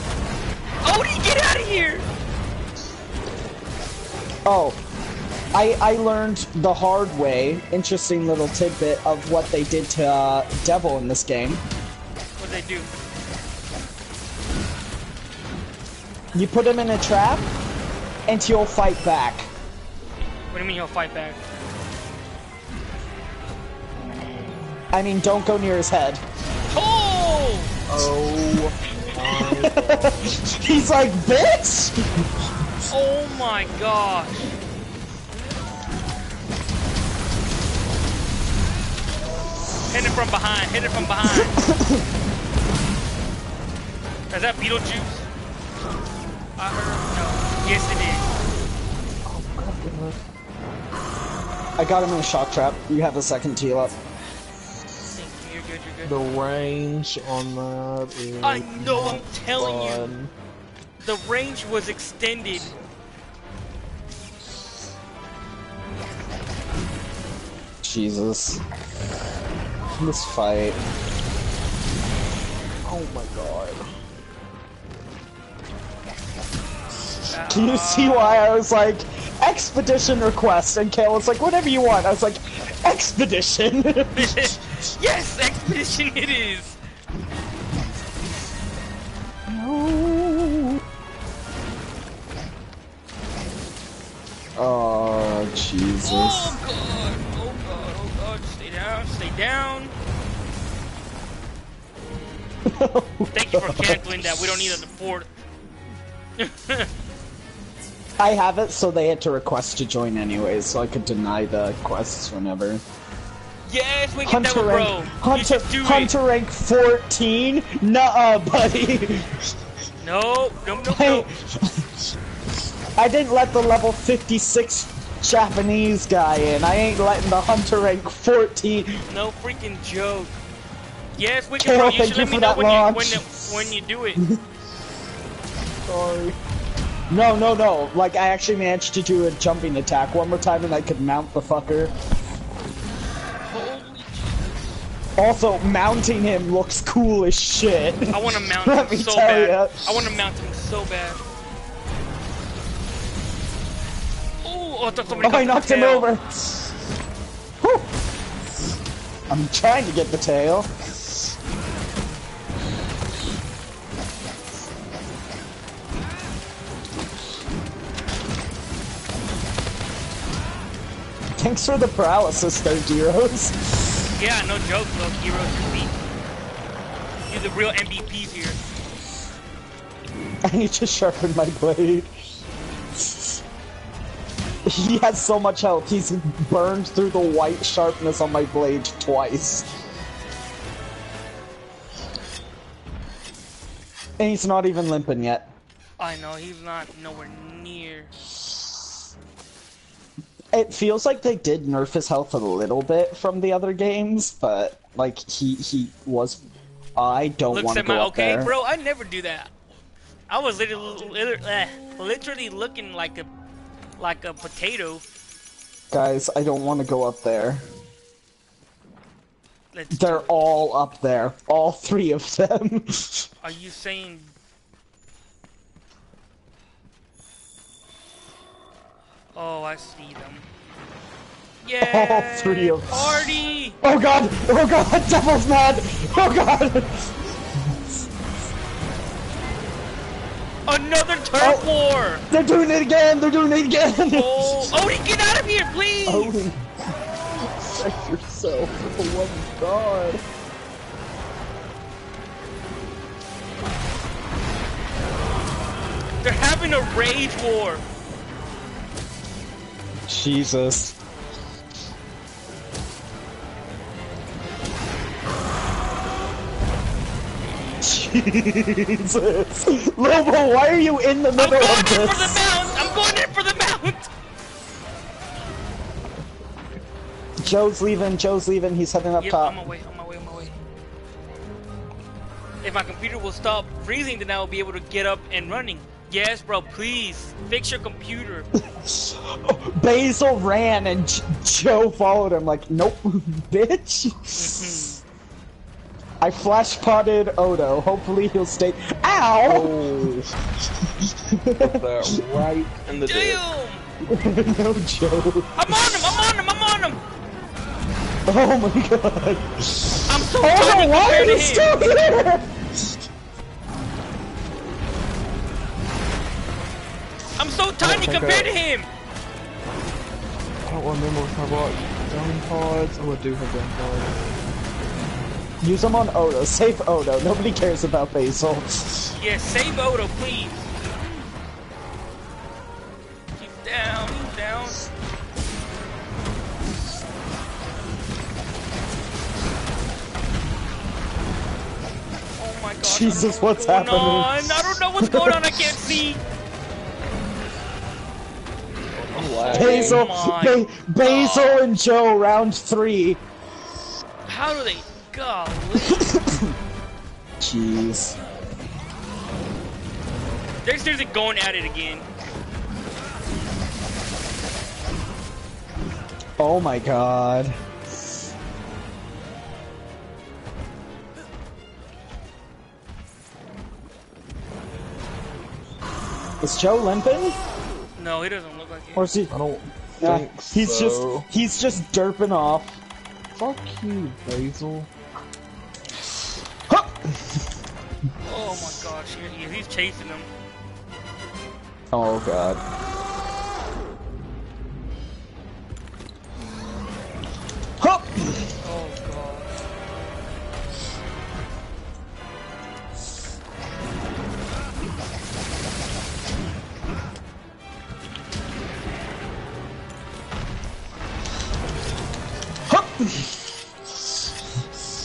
Odie, get out of here! Oh, I I learned the hard way. Interesting little tidbit of what they did to uh, Devil in this game. What they do? You put him in a trap, and he'll fight back. What do you mean he'll fight back? I mean, don't go near his head. Oh! Oh He's like, bitch! Oh my gosh. Hit it from behind, hit it from behind. Is that Beetlejuice? I heard, no. Yes, it is. I got him in a shock trap. You have a second to heal up. You, you're good, you're The range on that is I know, I'm telling you. The range was extended. Jesus. This fight. Oh my god. Can you see why I was like, expedition request? And Kale was like, whatever you want. I was like, expedition! yes, expedition it is. No. oh, Jesus. Oh god, oh god, oh god. Stay down, stay down. Thank you for canceling that. We don't need a fourth. I have it, so they had to request to join anyways, so I could deny the quests whenever. yes, we can Hunter rank, bro. Hunter, Hunter rank 14? Nuh-uh, buddy. it. No, no, no, no. I didn't let the level 56 Japanese guy in. I ain't letting the Hunter rank 14. No freaking joke. Yes, we can. Bro. You thank should you me know that when you, when, when you do it. Sorry. No, no, no. Like, I actually managed to do a jumping attack one more time and I could mount the fucker. Holy Also, mounting him looks cool as shit. I want to mount him so bad. ya. I want to mount him so bad. Oh, I somebody Oh, I knocked him over. Whew. I'm trying to get the tail. Thanks for the paralysis there, Girros. Yeah, no joke, look, heroes. You're the real MVPs here. I need to sharpen my blade. he has so much health. He's burned through the white sharpness on my blade twice. And he's not even limping yet. I know he's not nowhere near. It feels like they did nerf his health a little bit from the other games, but like he he was. I don't want to go my up okay, there. bro. I never do that. I was literally, literally, eh, literally looking like a like a potato. Guys, I don't want to go up there. Let's They're all up there. All three of them. Are you saying? Oh, I see them. Yeah. All three of- them. party. oh god! Oh god! Devil's mad! Oh god! Another turf Oh. war. They're doing it again! They're doing it again! Oh, Odie, get out of here, please. Odin, save yourself for the love of God. They're having a rage war. Jesus. Jesus. Lobo, why are you in the middle of this? I'm going in for the mount. I'm going in for the mount. Joe's leaving, Joe's leaving, he's heading up Yep, top. on my way, on my way, on my way. If my computer will stop freezing, then I will be able to get up and running. Yes, bro, please fix your computer. Basil ran and J- Joe followed him like, nope, bitch. Mm-hmm. I flash potted Odo. Hopefully he'll stay. Ow! Oh. Put that right in the dick. Damn! no, Joe. I'm on him! I'm on him! I'm on him! Oh my god. I'm so Oh tiny no, why are compared to you him. still here? I'm so tiny think compared I- to him. I don't remember if I bought down pods. Oh, I do have down pods. Use them on Odo. Save Odo. Nobody cares about Basil. Yeah, save Odo, please. He's down, down. Oh my god. Jesus, what's happening? On. I don't know what's going on. I can't see. I'm. Basil, oh my ba- Basil and Joe, round three. How do they? Golly. Jeez. They're seriously going at it again. Oh my god. Is Joe limping? No, he doesn't look like it. Or is he? I don't Nah, think he's so. just he's just derping off. Fuck you, Basil. Oh my gosh, he, he- he's chasing them. Oh god. Huh! Oh